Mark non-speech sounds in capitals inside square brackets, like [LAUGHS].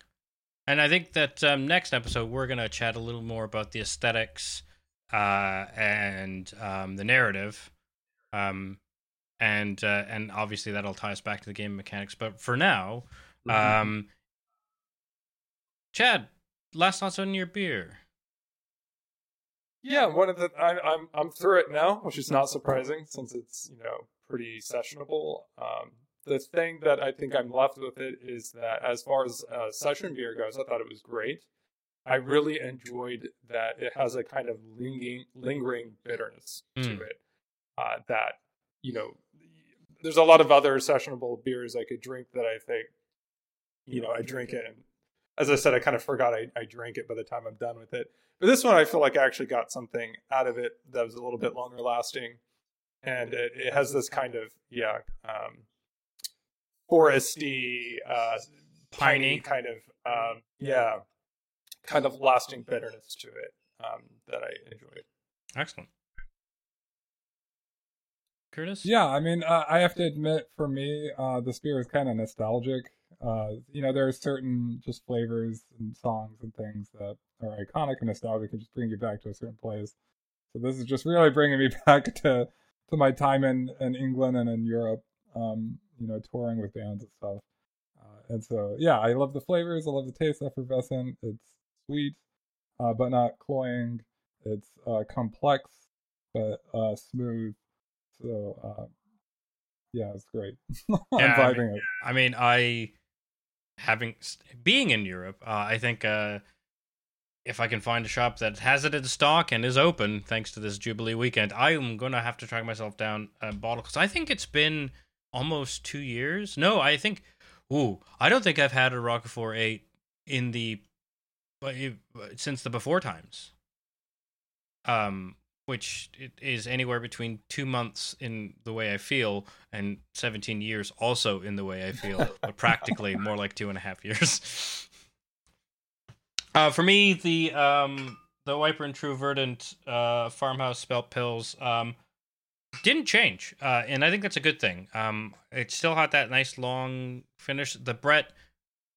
And I think that um, next episode we're gonna chat a little more about the aesthetics uh, and um, the narrative, um, and uh, and obviously that'll tie us back to the game mechanics. But for now, um, Chad, last thoughts on your beer? Yeah, one of the I, I'm I'm through it now, which is not surprising since it's you know pretty sessionable. Um, the thing that I think I'm left with it is that as far as uh, session beer goes, I thought it was great. I really enjoyed that it has a kind of lingering lingering bitterness to Mm. it. Uh, that you know, there's a lot of other sessionable beers I could drink that I think, you know, I drink it and as I said, I kind of forgot I, I drank it by the time I'm done with it. But this one, I feel like I actually got something out of it that was a little bit longer lasting, and it, it has this kind of yeah, um, foresty, uh, piney Piney. kind of um, yeah, kind of lasting bitterness to it um, that I enjoyed. Excellent, Curtis. Yeah, I mean, uh, I have to admit, for me, uh, this beer is kind of nostalgic. Uh, you know, there are certain just flavors and songs and things that are iconic and nostalgic and just bring you back to a certain place. So this is just really bringing me [LAUGHS] back to to my time in, in England and in Europe. Um, you know, touring with bands and stuff. Uh, and so, yeah, I love the flavors. I love the taste. Effervescent. It's sweet, uh, but not cloying. It's uh, complex, but uh, smooth. So, uh, yeah, it's great. [LAUGHS] I'm Yeah, I vibing it. I mean, I having being in Europe, uh, I think uh, if I can find a shop that has it in stock and is open, thanks to this Jubilee weekend, I am gonna have to track myself down a bottle because I think it's been almost two years. No, I think. Ooh, I don't think I've had a Rochefort eight in the but since the before times. Um, which is anywhere between two months in the way I feel and 17 years also in the way I feel, [LAUGHS] but practically more like two and a half years. [LAUGHS] Uh, for me, the um, the Wiper and True Verdant uh, farmhouse spelt pils um, didn't change, uh, and I think that's a good thing. Um, it still had that nice long finish. The Brett